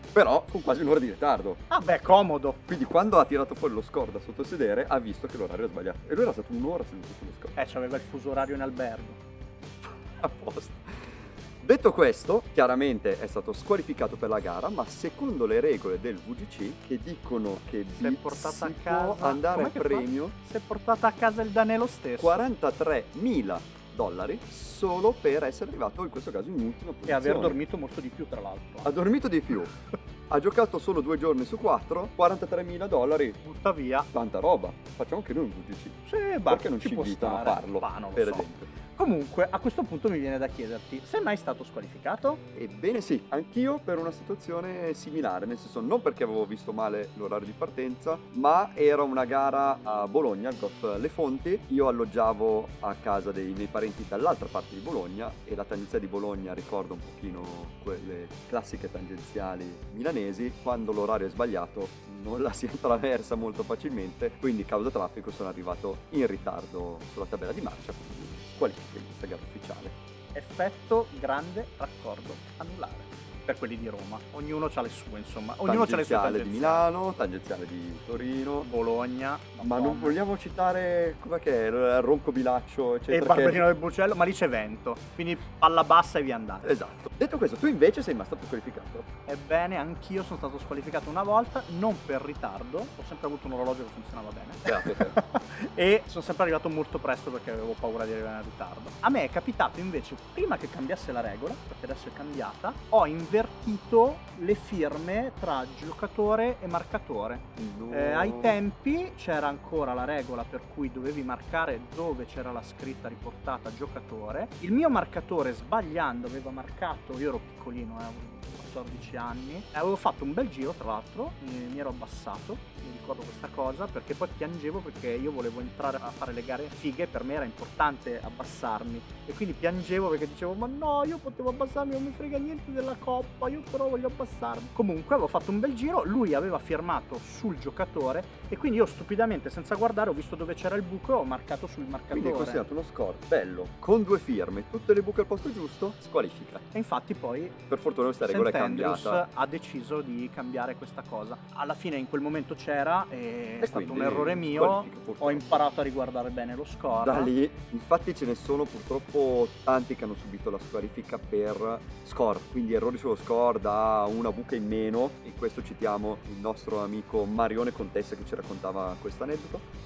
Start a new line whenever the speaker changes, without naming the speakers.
Però con quasi un'ora di ritardo.
Ah beh, comodo.
Quindi quando ha tirato fuori lo score da sotto il sedere ha visto che l'orario era sbagliato. E lui era stato un'ora seduto sullo score.
Eh, c'aveva il fuso orario in albergo.
A posto. Detto questo, chiaramente è stato squalificato per la gara, ma secondo le regole del VGC che dicono che
Si è portata a casa-
può andare a premio
Si è portata a casa il danello stesso.
43.000 dollari solo per essere arrivato in questo caso in ultima
E
posizione.
aver dormito molto di più, tra l'altro.
Ha dormito di più. ha giocato solo due giorni su quattro, 43.000 dollari.
Butta via.
Tanta roba. Facciamo anche noi un VGC.
Sì, bah,
Perché non ci,
può
invitano a farlo?
Bah,
per
so.
esempio.
Comunque, a questo punto mi viene da chiederti, sei mai stato squalificato?
Ebbene sì, anch'io per una situazione similare, nel senso non perché avevo visto male l'orario di partenza, ma era una gara a Bologna, al Golf Le Fonti. Io alloggiavo a casa dei miei parenti dall'altra parte di Bologna e la tangenziale di Bologna ricorda un pochino quelle classiche tangenziali milanesi. Quando l'orario è sbagliato non la si attraversa molto facilmente, quindi causa traffico sono arrivato in ritardo sulla tabella di marcia, in questa gara ufficiale.
Effetto grande raccordo anulare. Per quelli di Roma. Ognuno ha le sue, insomma. Ognuno ha le sue
tangenziale di
tangenziali.
Milano, tangenziale di Torino.
Bologna.
Ma non vogliamo citare com'è che è il Roncobilaccio,
E
eccetera.
il
che-
Barberino del Bucello, ma lì c'è vento. Quindi palla bassa e via andare.
Esatto. Detto questo, tu invece sei mai stato qualificato.
Ebbene, anch'io sono stato squalificato una volta, non per ritardo. Ho sempre avuto un orologio che funzionava bene.
Grazie
e sono sempre arrivato molto presto perché avevo paura di arrivare in ritardo. A me è capitato invece, prima che cambiasse la regola, perché adesso è cambiata, ho invertito le firme tra giocatore e marcatore.
No.
Eh, ai tempi c'era ancora la regola per cui dovevi marcare dove c'era la scritta riportata giocatore. Il mio marcatore sbagliando aveva marcato, io ero piccolino, eh, avevo 14 anni, avevo fatto un bel giro tra l'altro, mi, mi ero abbassato, mi ricordo questa cosa, perché poi piangevo perché io volevo entrare a fare le gare fighe, per me era importante abbassarmi e quindi piangevo perché dicevo ma no io potevo abbassarmi, non mi frega niente della coppa, io però voglio abbassarmi. Comunque avevo fatto un bel giro, lui aveva firmato sul giocatore e quindi io stupidamente senza guardare ho visto dove c'era il buco e ho marcato sul marcatore.
Quindi è considerato uno score bello, con due firme, tutte le buche al posto giusto, squalifica.
E infatti poi
Per fortuna questa regola è cambiata.
ha deciso di cambiare questa cosa. Alla fine in quel momento c'era, e è
E
stato un errore mio. Ho imparato a riguardare bene lo score.
Da lì, infatti ce ne sono purtroppo tanti che hanno subito la squalifica per score, quindi errori sullo score da una buca in meno. In questo citiamo il nostro amico Marione Contessa che ci raccontava questo aneddoto.